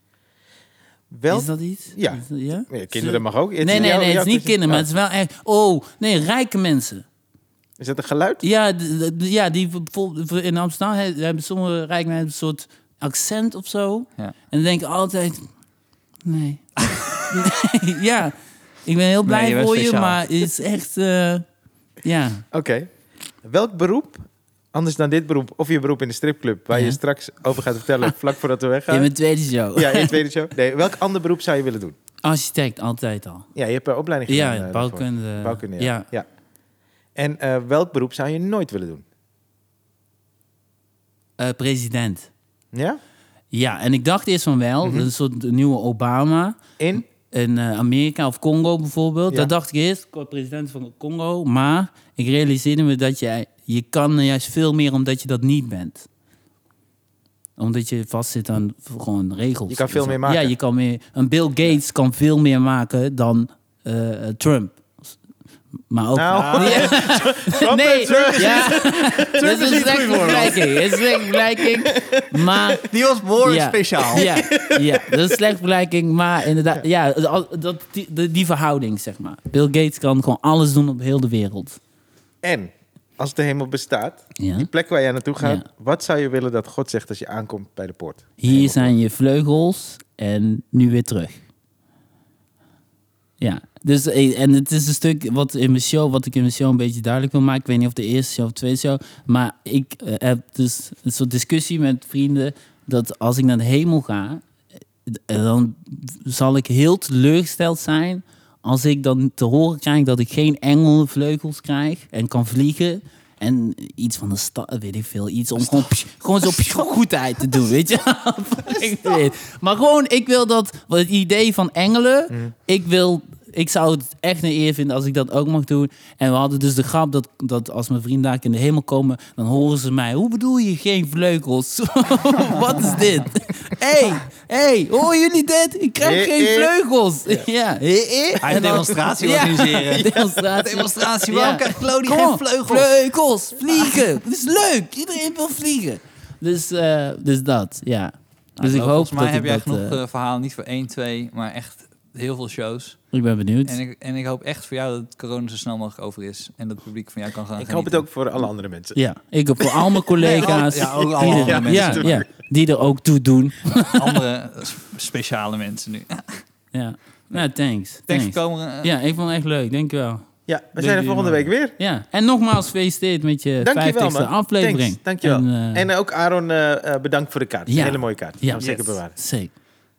Wel? is dat iets? Ja. Is dat- ja? Ja, kinderen mag ook. Het is Nee, nee, jou- nee, het jou- is niet kinderen, maar het is wel echt... Oh, nee, rijke mensen. Is dat een geluid? Ja, d- d- ja die bijvoorbeeld in Amsterdam he- hebben sommige rijken hebben een soort accent of zo. Ja. En dan denk ik altijd, nee. Nee, ja, ik ben heel blij Nee, je bent voor je, speciaal. maar het is echt, eh, ja. Oké. Welk beroep, anders dan dit beroep, of je beroep in de stripclub, waar Ja. je straks over gaat vertellen, vlak voordat we weggaan. In mijn tweede show. Ja, in de tweede show. Nee, welk ander beroep zou je willen doen? Architect, altijd al. Ja, je hebt een opleiding gedaan. Ja, eh, daarvoor. bouwkunde. Bouwkunde, ja. ja. Ja. En eh, welk beroep zou je nooit willen doen? Eh, president. Ja? Ja, en ik dacht eerst van wel, Mhm. een soort nieuwe Obama. In? in eh, Amerika of Congo bijvoorbeeld. Ja. Dat dacht ik eerst, ik word president van Congo. Maar ik realiseerde me dat jij, je kan er juist veel meer omdat je dat niet bent. Omdat je vastzit aan gewoon regels. Je kan veel Dus, meer maken. Ja, je kan meer... Een Bill Gates kan veel meer maken dan eh, Trump. Maar ook... Nou, Ja. Trump en Trump. ja. dat is een niet slechte goed voor ons. vergelijking. Dat is een slechte vergelijking. Maar Die was behoorlijk Ja. speciaal. ja, ja, dat is een slechte vergelijking, maar inderdaad, ja, dat, dat- die, die- die verhouding, zeg maar. Bill Gates kan gewoon alles doen op heel de wereld. En als de hemel bestaat, Ja. die plek waar jij naartoe gaat, Ja. wat zou je willen dat God zegt als je aankomt bij de poort? Hier zijn je vleugels en nu weer terug. Ja, dus, eh, en het is een stuk wat in mijn show, wat ik in mijn show een beetje duidelijk wil maken. Ik weet niet of de eerste show of de tweede show, maar ik eh, heb dus een soort discussie met vrienden dat als ik naar de hemel ga, eh, dan zal ik heel teleurgesteld zijn als ik dan te horen krijg dat ik geen engelenvleugels krijg en kan vliegen. En iets van de stad, weet ik veel, iets om gewoon, psh, gewoon zo psh, goedheid te doen, weet je? Ik weet- maar gewoon, ik wil dat, wat het idee van engelen, Mm. ik wil, ik zou het echt een eer vinden als ik dat ook mag doen. En we hadden dus de grap dat, dat als mijn vrienden daar in de hemel komen, dan horen ze mij, hoe bedoel je geen vleugels? wat is dit? hey, hey, horen jullie dit? Ik krijg Eh, geen eh. vleugels. Ja, eh, eh. Hij heeft En dan- demonstratie Ja, organiseren. Nou, Demonstratie. Demonstratie, waarom krijgt Claudie Kom geen op, vleugels? Vleugels, vliegen. Het is leuk. Iedereen wil vliegen. Dus, eh, dus dat, ja. dus ik Nou, hoop Volgens mij dat heb ik jij dat, genoeg eh, eh, verhalen, niet voor één, twee, maar echt heel veel shows. ik ben benieuwd. En ik, en ik hoop echt voor jou dat corona zo snel mogelijk over is en dat het publiek van jou kan gaan Ik hoop het ook voor alle andere mensen. ja, ik heb voor al mijn collega's. Nee, al- ja, ook alle die er- andere ja, mensen. ja, die er ook toe doen. genieten. Andere s- speciale mensen nu. Thanks, Ja. Nou, thanks. voor komen. eh, Ja, ik vond het echt leuk. Dankjewel. Ja, we Dank zijn er jullie volgende wel. week weer. Ja, en nogmaals gefeliciteerd met je Dankjewel, 50ste man. eh, aflevering. Thanks, dankjewel. En, En, eh, en eh, ook Aaron, eh, eh, bedankt voor de kaart. Ja. Een hele mooie kaart. ja, Gaan we zeker bewaren. zeker.